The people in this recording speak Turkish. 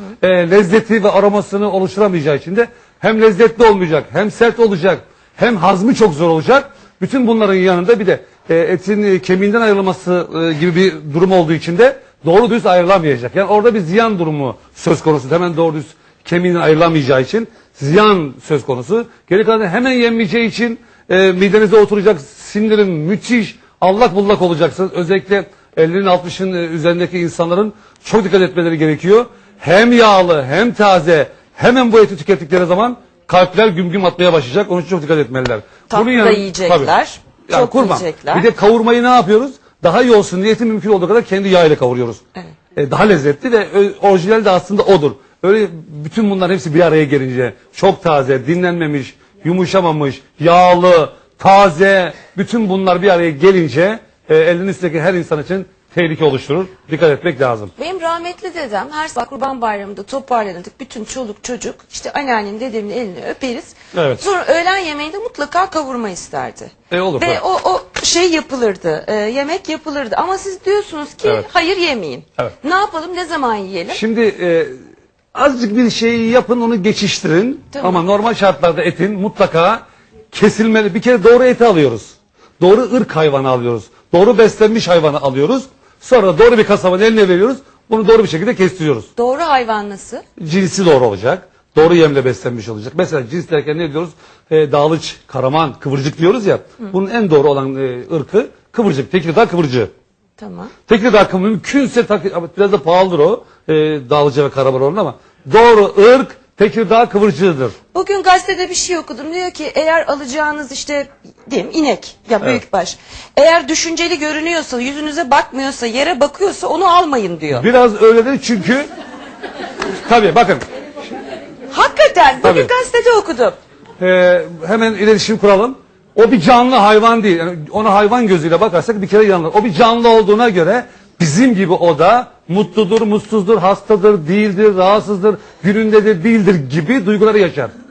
E, lezzeti ve aromasını oluşturamayacağı için de hem lezzetli olmayacak, hem sert olacak, hem hazmı çok zor olacak. Bütün bunların yanında bir de e, etin e, kemiğinden ayrılması e, gibi bir durum olduğu için de doğru düz ayrılamayacak. Yani orada bir ziyan durumu söz konusu. Hemen doğru düz kemiğinden ayrılamayacağı için ziyan söz konusu. Geri kalan hemen yenmeyeceği için e, midenize oturacak sindirim müthiş allak bullak olacaksınız. Özellikle 50'nin 60'ın e, üzerindeki insanların çok dikkat etmeleri gerekiyor. Hem yağlı hem taze hemen bu eti tükettikleri zaman kalpler güm güm atmaya başlayacak. Onun için çok dikkat etmeliler. Tatlı da yanı- yiyecekler, Tabii. Yani çok kurban. yiyecekler. Bir de kavurmayı ne yapıyoruz? Daha iyi olsun diye mümkün olduğu kadar kendi yağ ile kavuruyoruz. Evet. E, daha lezzetli ve ö- orijinal de aslında odur. Öyle bütün bunlar hepsi bir araya gelince çok taze, dinlenmemiş, yumuşamamış, yağlı, taze bütün bunlar bir araya gelince e, elinin üstündeki her insan için tehlike oluşturur. Dikkat etmek lazım. Benim rahmetli dedem her sabah kurban bayramında toparlanırdık. Bütün çoluk çocuk işte anneannemin dedemin elini öperiz. Evet. Sonra öğlen yemeğinde mutlaka kavurma isterdi. E, olur, Ve o, o şey yapılırdı. e, yemek yapılırdı. Ama siz diyorsunuz ki Evet. hayır yemeyin. Evet. Ne yapalım ne zaman yiyelim? Şimdi e, azıcık bir şeyi yapın onu geçiştirin. Tamam. Ama normal şartlarda etin mutlaka kesilmeli. Bir kere doğru eti alıyoruz. Doğru ırk hayvanı alıyoruz. Doğru beslenmiş hayvanı alıyoruz. Sonra doğru bir kasabanın eline veriyoruz. Bunu doğru bir şekilde kestiriyoruz. Doğru hayvan nasıl? Cinsi doğru olacak. Doğru yemle beslenmiş olacak. Mesela cins derken ne diyoruz? E, dağlıç, karaman, kıvırcık diyoruz ya. Bunun en doğru olan e, ırkı kıvırcık. Tekirdağ kıvırcığı. Tamam. Tekirdağ akımı mümkünse tak- biraz da pahalıdır o. E, Dağlıca ve Karabaroğlu'nun ama doğru ırk Tekirdağ kıvırcığıdır. Bugün gazetede bir şey okudum. Diyor ki eğer alacağınız işte diyeyim inek ya büyükbaş. Eğer düşünceli görünüyorsa, yüzünüze bakmıyorsa, yere bakıyorsa onu almayın diyor. Biraz öyledir çünkü tabii bakın Hakikaten bugün Tabii. gazetede okudum. e, hemen iletişim kuralım. O bir canlı hayvan değil. Yani ona hayvan gözüyle bakarsak bir kere yanılır. O bir canlı olduğuna göre bizim gibi o da mutludur, mutsuzdur, hastadır, değildir, rahatsızdır, günündedir, değildir gibi duyguları yaşar.